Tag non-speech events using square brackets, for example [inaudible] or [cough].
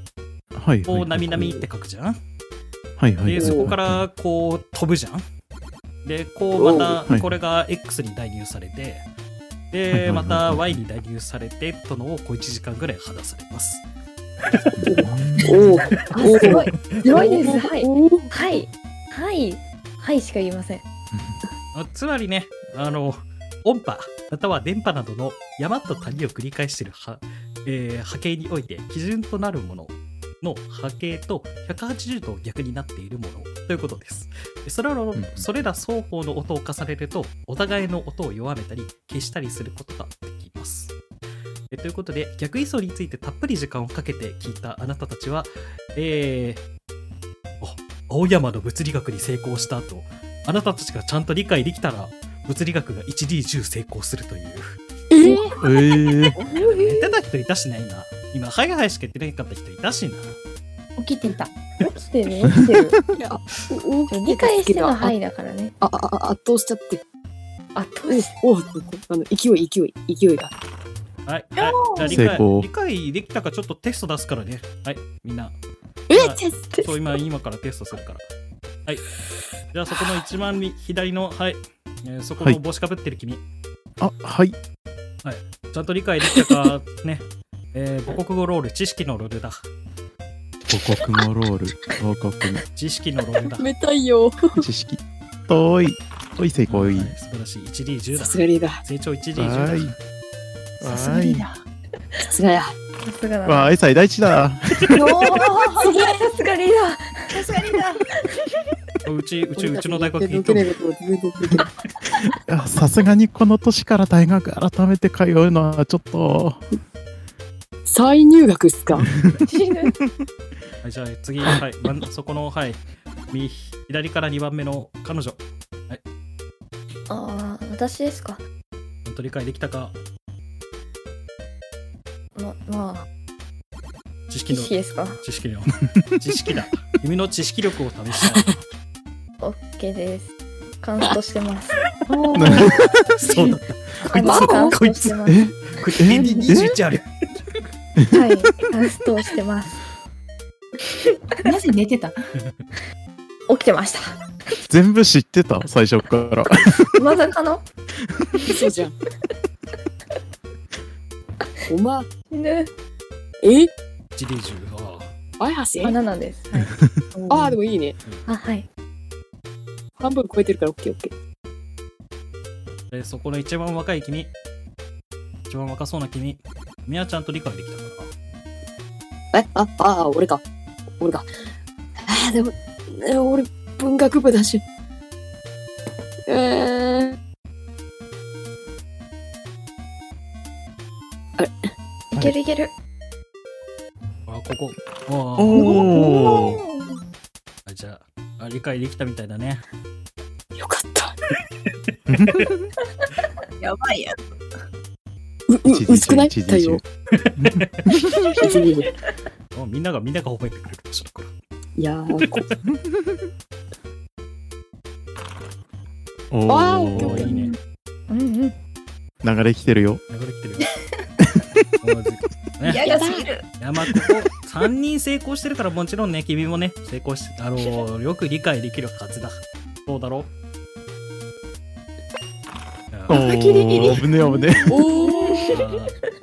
はい、こう、なみなみって書くじゃん。はいはいはい。で、そこからこう飛ぶじゃん。で、こうまおたうこれが X に代入されて、はいはいで、はいまた Y に代入されてとのをこう1時間ぐらい話されます。おお、あすごいすごいですおはいはいはいはいしか言いませんあつまりね、あの、音波、または電波などの山と谷を繰り返しているは、えー波形において基準となるものの波形と180度逆になっているものということです。それらのんそれら双方の音を重ねると、お互いの音を弱めたり消したりすることができます。えということで逆位相についてたっぷり時間をかけて聞いたあなたたちは、えー、あ青山の物理学に成功した後あなたたちがちゃんと理解できたら物理学が 1D10 成功するというええー、寝てた人いたしな今今ハイハイしか言ってなかった人いたしな起きてた。起きてる起きてる。 [laughs] 理理解しての範あ囲だからね。ああ圧倒しちゃってあ、どうしおおあの勢い勢い勢いがはい、はいじゃあ理成解功理解できたかちょっとテスト出すからねはいみんなえじゃあちょてそう今今からテストするからはいじゃあそこの一番み左のはい、えーそこはのい帽子かぶってる君、あはいちゃんと理解できたかねえー母国語ロール知識のロールだ母国のロール母国の知識のロ [laughs] ールだ冷たいよ知識遠い遠い成功はいい素晴らしい 1D10 さだすがリーダー成長 1D10 だはいさすがリーはダー。さすがやたさすがだいわな。あ最大一だすげえさすがリーダー。さすがリーダー。うちうちうちの大学に行にっと行るいやさすがにこの年から大学改めて通うのはちょっと再入学っすか死ぬはい、じゃあ次、はい、真んそこの、はい、右左から2番目の彼女、ちああ、私ですか。ゃんと理解できたか、ま、ま知あ、識意の、識ですか。知識の、 [laughs] 知識だ。君の知識力を試 [laughs] したい。オッケーです。カウントして [laughs] ます。 [laughs] そうだっあのカウンこいトつしてます。えた。これ、平均21ある。はい、カウントしてます。なぜ寝てた起きてまし全部知ってた最初からた。まさかのそうじゃんお前死ぬ。え 1D10 は、あやせあ、7です。はい、ああでもいいねあ、はい。半分超えてるからオッケーオッケーでそこの一番若い君、一番若そうな君、みやちゃんと理解できたかえあああ俺か俺かあーでもえ俺文学部だしえー、いけるいける。な。あ、ここ。ああおおはいじゃああ、理解できたみたいだね。よかったやばいや。うう薄くない太 [laughs] 陽別にいいねあみんなが、みんなが覚えてくれる年だから。いやーこおわーおおーいいね。うんうん。流れ来てるよ流れてるよ。 [laughs] まずね嫌がすぎる。いやまあこ [laughs] こ3人成功してるからもちろんね君もね成功してあの [laughs] ーよく理解できるはずだそうだろうおあー危ねえ危ねおーー